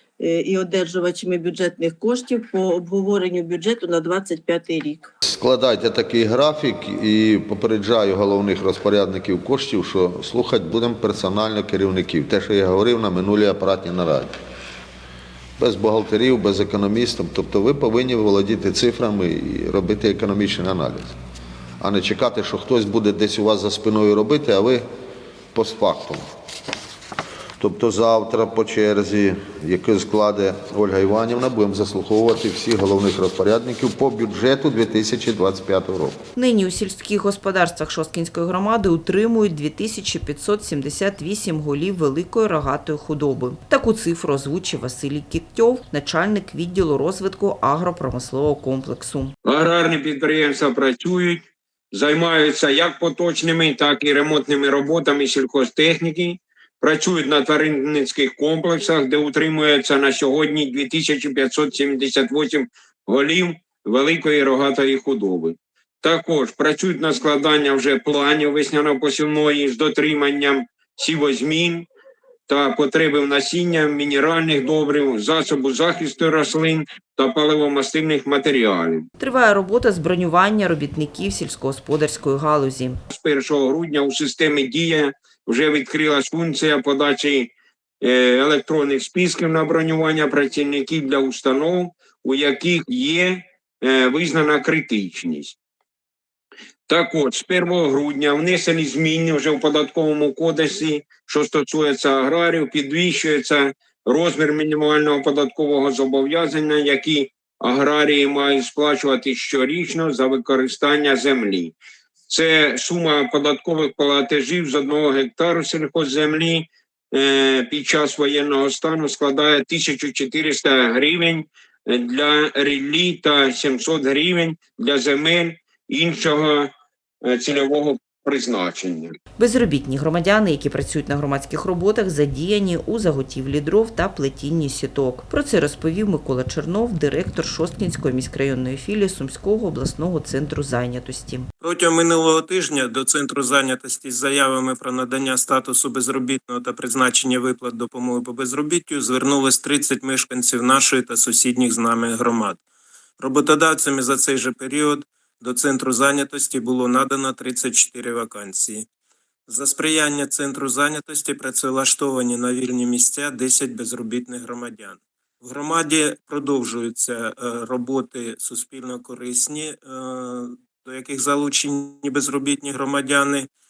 е, і одержувачами бюджетних коштів по обговоренню бюджету на 25 рік. Складайте такий графік і попереджаю головних розпорядників коштів, що слухати будемо персонально керівників. Те, що я говорив на минулій апаратній нараді. Без бухгалтерів, без економістів. Тобто ви повинні володіти цифрами і робити економічний аналіз, а не чекати, що хтось буде десь у вас за спиною робити, а ви постфактум. Тобто завтра по черзі, яку складе Ольга Іванівна, будемо заслуховувати всіх головних розпорядників по бюджету 2025 року. Нині у сільських господарствах Шосткінської громади утримують 2578 голів великої рогатої худоби. Таку цифру озвучив Василій Кіктьов, начальник відділу розвитку агропромислового комплексу. Аграрні підприємства працюють, займаються як поточними, так і ремонтними роботами сільхозтехніки. Працюють на тваринницьких комплексах, де утримується на сьогодні 2578 голів великої рогатої худоби. Також працюють на складання вже планів весняно-посівної з дотриманням сівозмін та потреби в насіння, мінеральних добрив, засобу захисту рослин та паливомастильних матеріалів. Триває робота з бронювання робітників сільськогосподарської галузі. З 1 грудня у системі Дія вже відкрилась функція подачі е, електронних списків на бронювання працівників для установ, у яких є е, визнана критичність. Також з 1 грудня внесені зміни вже в податковому кодексі, що стосується аграрів, підвищується розмір мінімального податкового зобов'язання, які аграрії мають сплачувати щорічно за використання землі. Це сума податкових платежів з одного гектару сільхозземлі е, під час воєнного стану складає 1400 гривень е, для ріллі та 700 гривень для земель іншого цільового призначення. Безробітні громадяни, які працюють на громадських роботах, задіяні у заготівлі дров та плетінні сіток. Про це розповів Микола Чернов, директор Шосткінської міськрайонної філії Сумського обласного центру зайнятості. Протягом минулого тижня до центру зайнятості з заявами про надання статусу безробітного та призначення виплат допомоги по безробіттю звернулось 30 мешканців нашої та сусідніх з нами громад. Роботодавцями за цей же період до центру зайнятості було надано 34 вакансії. За сприяння центру зайнятості працевлаштовані на вільні місця 10 безробітних громадян. В громаді продовжуються е, роботи суспільно корисні, е, до яких залучені безробітні громадяни.